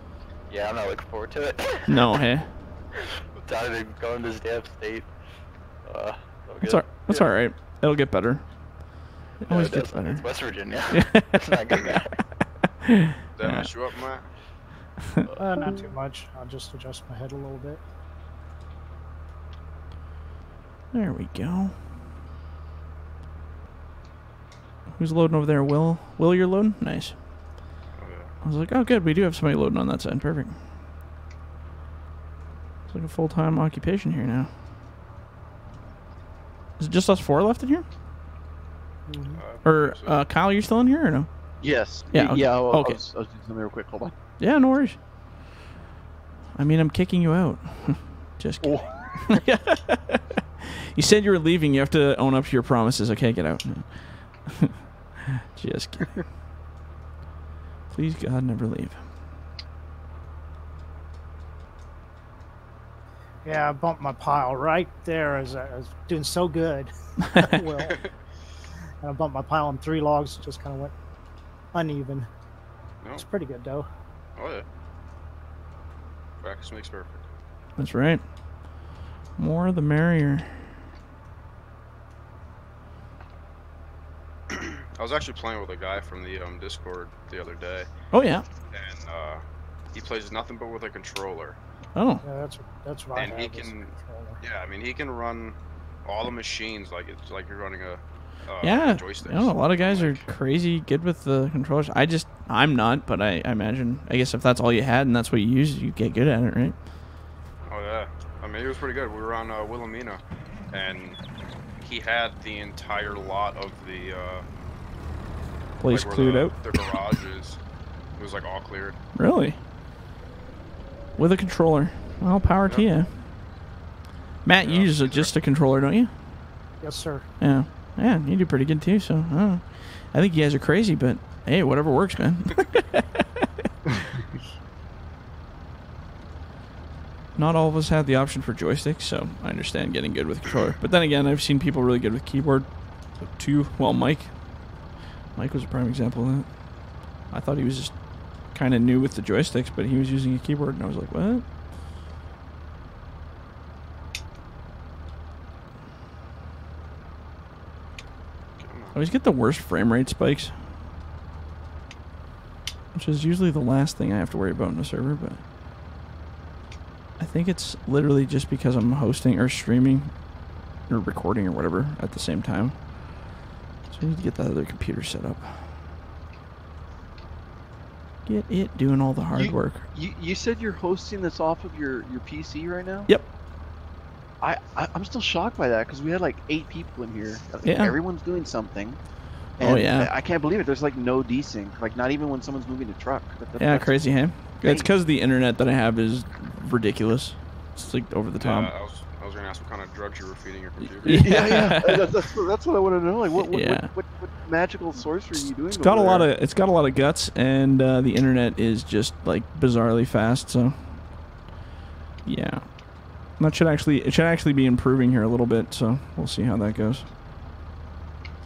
Yeah, I'm not looking forward to it. No, hey, I'm tired of going to this damn state. Uh, so it's good. all, it's all right. It'll get better. It Yeah, it gets does. better. It's West Virginia. Yeah. it's not good. now. That Yeah. mess you up, Matt? Uh, not too much. I'll just adjust my head a little bit. There we go. Who's loading over there? Will? Will, you're loading? Nice. Oh. I was like, oh, good. We do have somebody loading on that side. Perfect. It's like a full time occupation here now. Is it just us four left in here? Mhm. Uh, Or so- uh, Kyle, you still in here or no? Yes. Yeah, okay. Yeah. I, I Okay. was, I was doing something real quick. Hold on. Yeah, no worries. I mean, I'm kicking you out. just kidding. you said you were leaving. You have to own up to your promises. Okay, get out. just kidding. Please, God, never leave. Yeah, I bumped my pile right there as I was doing so good. well, and I bumped my pile on three logs just kind of went uneven. No. It's pretty good though. Oh yeah. Practice makes perfect. That's right. More the merrier. I was actually playing with a guy from the um, Discord the other day, Oh yeah. and uh, he plays nothing but with a controller. Oh. Yeah, that's that's what And I he have. is a can- Yeah, I mean he can run all the machines like it's like you're running a uh, Yeah. joystick. I know, a lot of guys are crazy good with the controllers. I just I'm not, but I, I imagine I guess if that's all you had and that's what you use, you get good at it, right? Oh yeah, I mean he was pretty good. We were on uh, Wilhelmina, and he had the entire lot of the uh, Place like cleared the, out. The garage is. It was like all cleared. Really? With a controller. Well, power to you. Matt, you Yeah. use a, just a controller, don't you? Yes, sir. Yeah. Yeah, you do pretty good too. So I, don't know. I think you guys are crazy, but hey, whatever works, man. Not all of us have the option for joysticks, so I understand getting good with controller. But then again, I've seen people really good with keyboard too. Well, Mike, Mike was a prime example of that. I thought he was just kind of new with the joysticks, but he was using a keyboard, and I was like, what? I always get the worst frame rate spikes. Which is usually the last thing I have to worry about in a server, but I think it's literally just because I'm hosting or streaming or recording or whatever at the same time. So I need to get that other computer set up. Get it doing all the hard You- work. You you said you're hosting this off of your your PC right now? Yep. I, I I'm still shocked by that because we had like eight people in here. Yeah. Everyone's doing something. Oh, yeah. I, I can't believe it. There's like no desync. Like not even when someone's moving a truck. That- that- Yeah, that's- crazy, hey? It's because the internet that I have is ridiculous. It's like over the Yeah, top. I was gonna ask what kind of drugs you were feeding your computer. Yeah. Yeah, yeah. That's, that's, that's what I want to know. Like what what, Yeah. what, what, what magical sorcery are you doing? It's got a over lot there? of it's got a lot of guts, and uh, the internet is just like bizarrely fast. So, yeah, that should actually it should actually be improving here a little bit. So we'll see how that goes.